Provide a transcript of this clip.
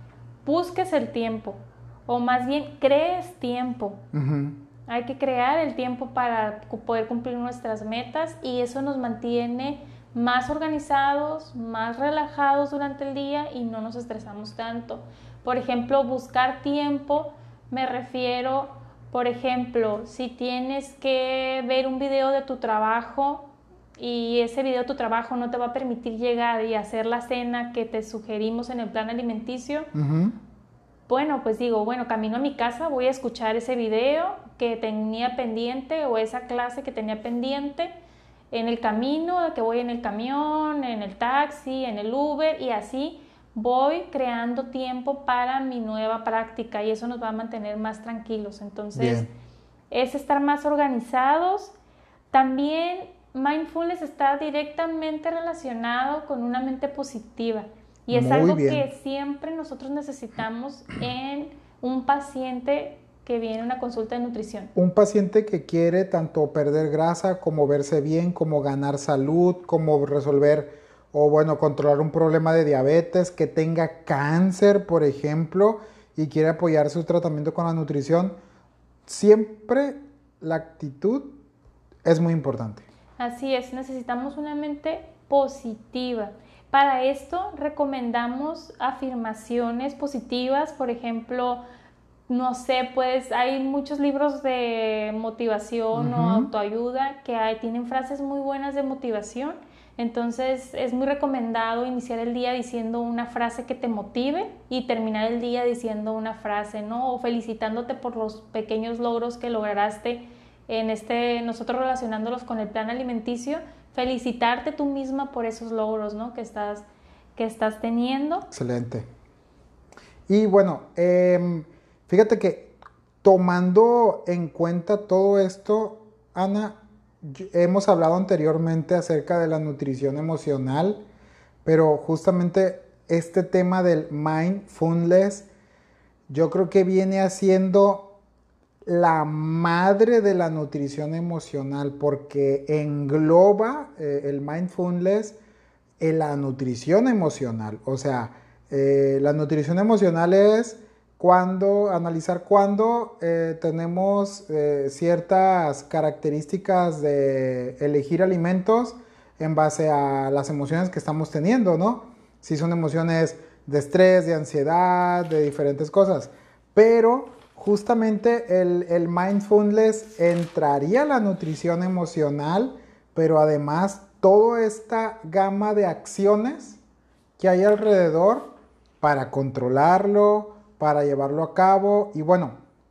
busques el tiempo o más bien crees tiempo. Hay que crear el tiempo para poder cumplir nuestras metas y eso nos mantiene más organizados, más relajados durante el día y no nos estresamos tanto. Por ejemplo, buscar tiempo me refiero por ejemplo, si tienes que ver un video de tu trabajo y ese video de tu trabajo no te va a permitir llegar y hacer la cena que te sugerimos en el plan alimenticio, bueno, pues digo, bueno, camino a mi casa, voy a escuchar ese video que tenía pendiente o esa clase que tenía pendiente en el camino, que voy en el camión, en el taxi, en el Uber y así voy creando tiempo para mi nueva práctica y eso nos va a mantener más tranquilos. Entonces, es estar más organizados. También mindfulness está directamente relacionado con una mente positiva y es algo que siempre nosotros necesitamos en un paciente que viene a una consulta de nutrición. Un paciente que quiere tanto perder grasa como verse bien, como ganar salud, como resolver o bueno, controlar un problema de diabetes, que tenga cáncer, por ejemplo, y quiere apoyar su tratamiento con la nutrición, siempre la actitud es muy importante. Así es, necesitamos una mente positiva. Para esto recomendamos afirmaciones positivas, por ejemplo, no sé, pues hay muchos libros de motivación o autoayuda que tienen frases muy buenas de motivación entonces es muy recomendado iniciar el día diciendo una frase que te motive y terminar el día diciendo una frase, ¿no? O felicitándote por los pequeños logros que lograste en este, nosotros relacionándolos con el plan alimenticio, felicitarte tú misma por esos logros, ¿no? Que estás, que estás teniendo. Excelente. Y bueno, em, fíjate que tomando en cuenta todo esto, Ana, hemos hablado anteriormente acerca de la nutrición emocional, pero justamente este tema del mindfulness, yo creo que viene haciendo la madre de la nutrición emocional porque engloba eh, el mindfulness en la nutrición emocional. O sea, eh, la nutrición emocional es cuando, analizar cuándo eh, tenemos ciertas características de elegir alimentos en base a las emociones que estamos teniendo, ¿no? Si son emociones de estrés, de ansiedad, de diferentes cosas. Pero justamente el, mindfulness entraría a la nutrición emocional, pero además toda esta gama de acciones que hay alrededor para controlarlo, para llevarlo a cabo. Y bueno,